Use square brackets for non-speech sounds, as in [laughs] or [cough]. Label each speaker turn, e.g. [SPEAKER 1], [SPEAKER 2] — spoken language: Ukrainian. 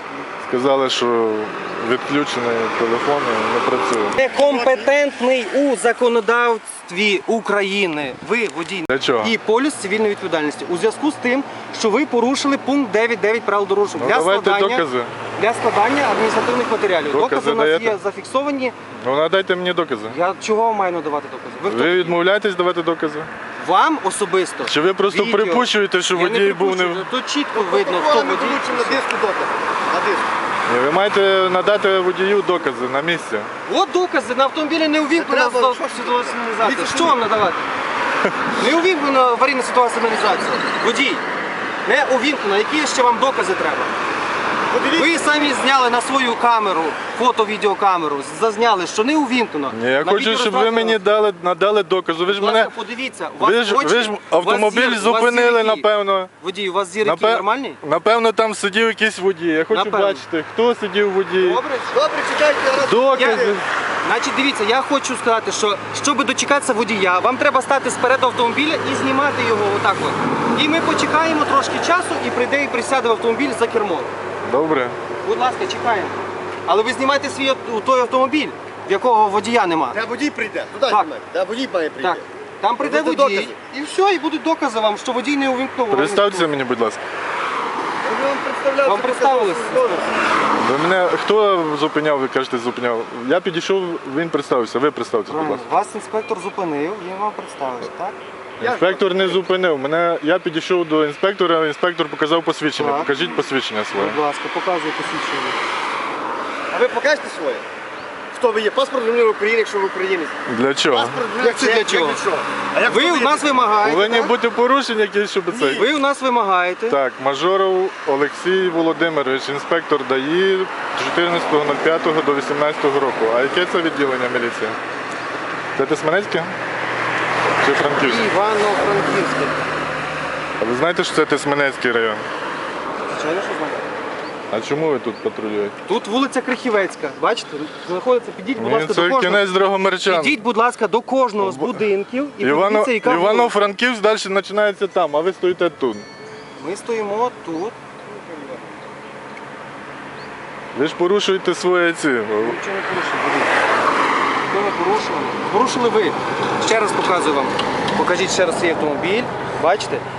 [SPEAKER 1] сказали, що відключений телефон не працює.
[SPEAKER 2] Некомпетентний у законодавстві України. Ви водій
[SPEAKER 1] Для чого?
[SPEAKER 2] і полюс цивільної відповідальності у зв'язку з тим, що ви порушили пункт 9.9 правил дорожнього
[SPEAKER 1] Ну,
[SPEAKER 2] руху.
[SPEAKER 1] давайте
[SPEAKER 2] складання,
[SPEAKER 1] докази.
[SPEAKER 2] для складання адміністративних матеріалів.
[SPEAKER 1] Докази
[SPEAKER 2] Докази у нас
[SPEAKER 1] даєте?
[SPEAKER 2] є зафіксовані.
[SPEAKER 1] Ну надайте мені докази.
[SPEAKER 2] Я чого вам маю надавати докази? Ви, хто?
[SPEAKER 1] Ви відмовляєтесь давати докази?
[SPEAKER 2] Вам особисто?
[SPEAKER 1] Чи ви просто
[SPEAKER 2] Відео.
[SPEAKER 1] припущуєте, що
[SPEAKER 2] Я не
[SPEAKER 1] водій був не
[SPEAKER 2] припущую, Тут чітко видно, хто водій.
[SPEAKER 3] на диску докази. На диску.
[SPEAKER 1] Ні, ви маєте надати водію докази на місці.
[SPEAKER 2] От докази на автомобілі не увімкнена
[SPEAKER 3] Не треба, що-
[SPEAKER 2] сигналізація. Що вам надавати? [laughs] Не увімкнена аварійна світова сигналізація. Водій, не увімкнена. Які ще вам докази треба? Ви самі зняли на свою камеру, фото-відеокамеру, зазняли, що не увімкнено.
[SPEAKER 1] Ні, я
[SPEAKER 2] На
[SPEAKER 1] хочу, щоб ви мені дали надали докази. Ви ж
[SPEAKER 2] Будь ласка, подивіться, у вас
[SPEAKER 1] ви ж,
[SPEAKER 2] очі,
[SPEAKER 1] ви ж
[SPEAKER 2] у вас
[SPEAKER 1] автомобіль
[SPEAKER 2] зір- у вас
[SPEAKER 1] зупинили, напевно.
[SPEAKER 2] Водій, у вас зір який
[SPEAKER 1] Напе-
[SPEAKER 2] нормальний?
[SPEAKER 1] Напевно, там сидів якийсь водій. Я хочу
[SPEAKER 2] Напевно.
[SPEAKER 1] бачити, хто сидів водій.
[SPEAKER 2] Добре.
[SPEAKER 3] Добре, чекайте. я раз-
[SPEAKER 1] Докази.
[SPEAKER 2] Я- Значить, дивіться, я хочу сказати, що щоб дочекатися водія, вам треба стати спереду автомобіля і знімати його отак от. І ми почекаємо трошки часу і прийде і присяде в автомобіль за кермо.
[SPEAKER 1] Добре.
[SPEAKER 2] Будь ласка, чекаємо. Але ви знімаєте свій ав- той автомобіль, в якого водія нема.
[SPEAKER 3] Де водій прийде? Туди
[SPEAKER 2] Так.
[SPEAKER 3] знімай. Де водій має прийти.
[SPEAKER 2] Так. Там прийде
[SPEAKER 3] Будете
[SPEAKER 2] водій,
[SPEAKER 3] докази.
[SPEAKER 2] і все, і будуть докази вам, що водій не увімкнув. аварійну
[SPEAKER 1] Представтеся мені, будь ласка.
[SPEAKER 3] Вам представляли,
[SPEAKER 2] Вам
[SPEAKER 3] це
[SPEAKER 2] представилися?
[SPEAKER 1] Ви мене хто зупиняв, ви кажете, зупиняв? Я підійшов, він представився. Ви представтеся, будь
[SPEAKER 2] Правильно.
[SPEAKER 1] ласка.
[SPEAKER 2] Вас інспектор зупинив, він вам представився, так?
[SPEAKER 1] Інспектор не зупинив. Мене я підійшов до інспектора, інспектор показав посвідчення.
[SPEAKER 2] Так.
[SPEAKER 1] Покажіть посвідчення своє.
[SPEAKER 2] Будь ласка, показуйте посвідчення.
[SPEAKER 3] А ви покажете своє? Хто ви є? Паспорт громадянина України, якщо ви українець.
[SPEAKER 1] Для чого?
[SPEAKER 3] Паспорт
[SPEAKER 2] Як це для чого?
[SPEAKER 3] А як
[SPEAKER 2] Ви у нас вимагаєте.
[SPEAKER 1] Повинні
[SPEAKER 2] так?
[SPEAKER 1] бути порушення якісь, щоб це.
[SPEAKER 2] Ви у нас вимагаєте.
[SPEAKER 1] Так, Мажоров Олексій Володимирович, інспектор ДАІ 14.05 до 18 року. А яке це відділення міліції? Це Тисменецьке? Чи Франківське?
[SPEAKER 2] Івано-Франківське.
[SPEAKER 1] А ви знаєте, що це Тисменецький район?
[SPEAKER 2] Звичайно, що знаю.
[SPEAKER 1] А чому ви тут патрулюєте?
[SPEAKER 2] Тут вулиця Крихівецька. Бачите, знаходиться. Підіть, будь
[SPEAKER 1] Ні,
[SPEAKER 2] ласка, до
[SPEAKER 1] це
[SPEAKER 2] кожного.
[SPEAKER 1] кінець Драгомирчан.
[SPEAKER 2] Підіть, будь ласка, до кожного з будинків і
[SPEAKER 1] Івано,
[SPEAKER 2] подивіться, яка вулиця.
[SPEAKER 1] Івано-Франківськ далі починається там, а ви стоїте тут.
[SPEAKER 2] Ми стоїмо тут.
[SPEAKER 1] Ви ж порушуєте свої ці.
[SPEAKER 2] Нічого не дивіться. Нічого не порушили. Порушили ви. Ще раз показую вам. Покажіть ще раз свій автомобіль. Бачите?